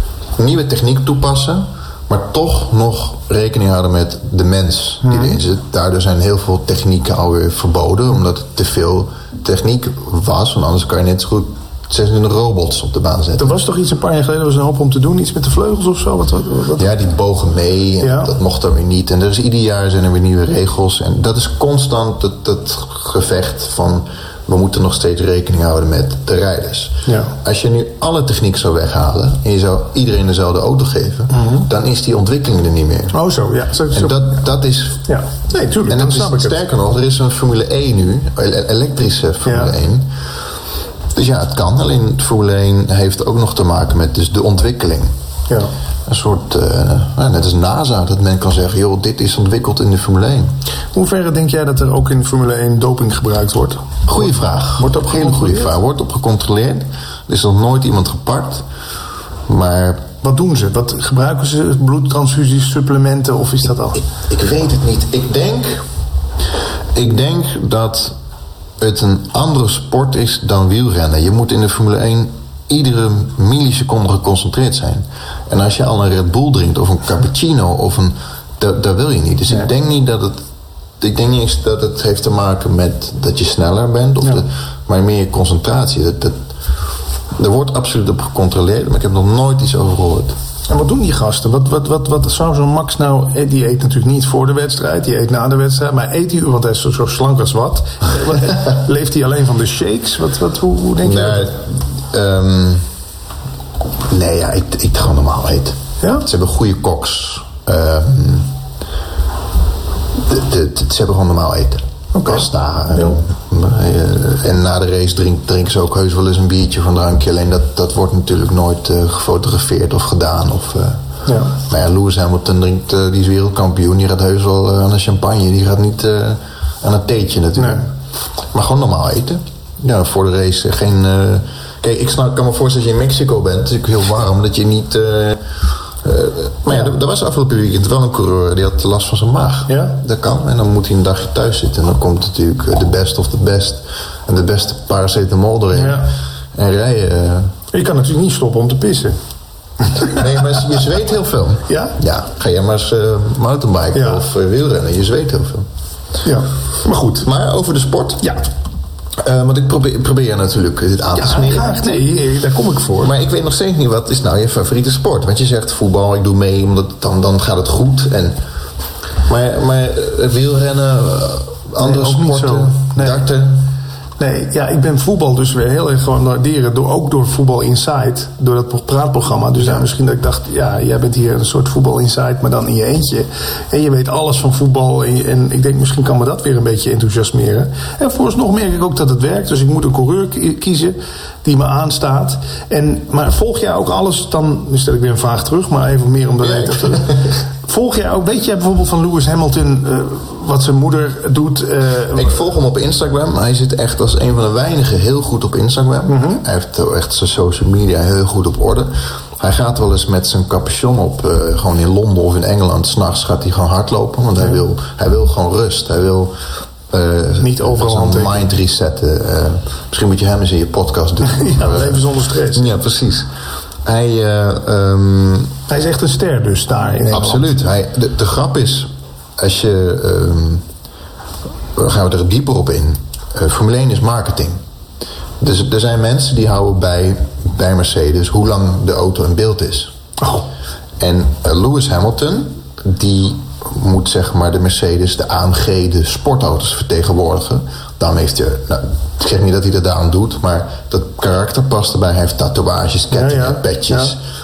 nieuwe techniek toepassen... maar toch nog rekening houden met de mens die erin zit. Daardoor zijn heel veel technieken alweer verboden... omdat het te veel techniek was. Want anders kan je net zo goed 26 robots op de baan zetten. Er was toch iets een paar jaar geleden, er was een hoop om te doen. Iets met de vleugels of zo? Wat, wat, wat- Ja, die bogen mee en Ja. dat mocht dan weer niet. En er is ieder jaar zijn er weer nieuwe regels. En dat is constant dat, dat gevecht van... we moeten nog steeds rekening houden met de rijders. Ja. Als je nu alle techniek zou weghalen... en je zou iedereen dezelfde auto geven... dan is die ontwikkeling er niet meer. Oh zo, ja. Mhm. Zo, zo- En dat, dat is... Ja. Nee, tuurlijk, En dan dat is, snap ik het. sterker nog, er is een Formule 1 nu. ele- Elektrische Formule Ja. 1. Dus ja, het kan. Alleen Formule 1 heeft ook nog te maken met dus de ontwikkeling. ja. Een soort, eh, nou, net als NASA, dat men kan zeggen... joh, dit is ontwikkeld in de Formule 1. Hoe verre denk jij dat er ook in Formule 1 doping gebruikt wordt? Goeie vraag. Wordt op Hele goede gecontroleerd? vraag. Wordt op gecontroleerd. Er is nog nooit iemand gepakt. Maar Wat doen ze? Wat gebruiken ze? Bloedtransfusies, supplementen of is dat al? ik, ik weet het niet. Ik denk, ik denk dat het een andere sport is dan wielrennen. Je moet in de Formule 1 iedere milliseconde geconcentreerd zijn. En als je al een Red Bull drinkt of een cappuccino of een... da- Daar wil je niet. Dus ik denk niet dat het... Ik denk niet eens dat het heeft te maken met dat je sneller bent. Of de- maar meer concentratie. Dat, dat, er wordt absoluut op gecontroleerd. Maar ik heb nog nooit iets over gehoord. En wat doen die gasten? Wat, wat, wat, wat zou zo'n Max nou... eh, Die eet natuurlijk niet voor de wedstrijd, die eet na de wedstrijd. Maar eet hij, want hij is zo, zo slank als wat. Eh, wat- Leeft hij alleen van de shakes? Wat, wat, hoe, hoe denk je Nee, dat? ehm, nee ja, ik, ik gewoon normaal eten. Ja? Ze hebben goede koks. Ehm, de- de- de- ze hebben gewoon normaal eten. Oké. Pasta. En, eh, en na de race drink- drinken ze ook heus wel eens een biertje van drankje. Alleen dat, dat wordt natuurlijk nooit eh, gefotografeerd of gedaan. Of, eh, Ja. Maar ja, Lewis Hamilton drinkt, eh, die is wereldkampioen. Die gaat heus wel eh, aan een champagne. Die gaat niet eh, aan een theetje natuurlijk. Nee. Maar gewoon normaal eten. Ja, voor de race geen... eh, Kijk, ik snap, kan me voorstellen dat je in Mexico bent. Het is natuurlijk heel warm, dat je niet... eh, eh, maar ja, er, er was afgelopen weekend wel een coureur die had last van zijn maag. Ja? Dat kan. En dan moet hij een dagje thuis zitten. En dan komt natuurlijk eh, de best of de best. En de beste paracetamol erin. Ja. En rijden. eh. Je kan natuurlijk niet stoppen om te pissen. Nee, maar je zweet heel veel. Ja? Ja. Ga jij maar eens eh, mountainbiken Ja. of eh, wielrennen. Je zweet heel veel. Ja, maar goed. Maar over de sport. Ja, Eh, want ik probeer, probeer natuurlijk dit aan te ja smeren. graag. Nee, daar kom ik voor. Maar ik weet nog steeds niet wat is nou je favoriete sport. Want je zegt voetbal, ik doe mee, omdat dan, dan gaat het goed. En, maar, maar eh, wielrennen, eh, andere ook niet sporten, zo. Nee. darten. Nee, ja, ik ben voetbal dus weer heel erg gaan waarderen. Door, ook door Voetbal Insight, door dat praatprogramma. Dus ja, misschien dat ik dacht, ja, jij bent hier een soort Voetbal Insight, maar dan in je eentje. En je weet alles van voetbal. En, je- en ik denk, misschien kan me dat weer een beetje enthousiasmeren. En vooralsnog merk ik ook dat het werkt. Dus ik moet een coureur ki- kiezen die me aanstaat. En, maar volg jij ook alles, dan nu stel ik weer een vraag terug, maar even meer om de reden. Volg jij ook, weet jij bijvoorbeeld van Lewis Hamilton eh, wat zijn moeder doet? eh, Ik volg hem op Instagram. Hij zit echt als een van de weinigen heel goed op Instagram. Mhm. Hij heeft wel echt zijn social media heel goed op orde. Hij gaat wel eens met zijn capuchon op, eh, gewoon in Londen of in Engeland. S'nachts gaat hij gewoon hardlopen, want hij, wil, hij wil gewoon rust. Hij wil eh, Niet overal zijn handtekening. mind resetten. Eh, misschien moet je hem eens in je podcast doen. Eh, ja, leven zonder stress. ja, precies. Hij, eh, ehm, Hij is echt een ster dus daar in Nederland. Absoluut. Hij, de, de grap is, als je. ehm, dan gaan we er dieper op in. Eh, Formule 1 is marketing. Dus er zijn mensen die houden bij, bij Mercedes hoe lang de auto in beeld is. Oh, En eh, Lewis Hamilton, die moet zeg maar de Mercedes, de AMG, de sportauto's vertegenwoordigen. Daarom heeft hij, nou, ik zeg niet dat hij dat daarom doet, maar dat karakter past erbij. Hij heeft tatoeages, kettingen, Ja, ja. petjes. Ja.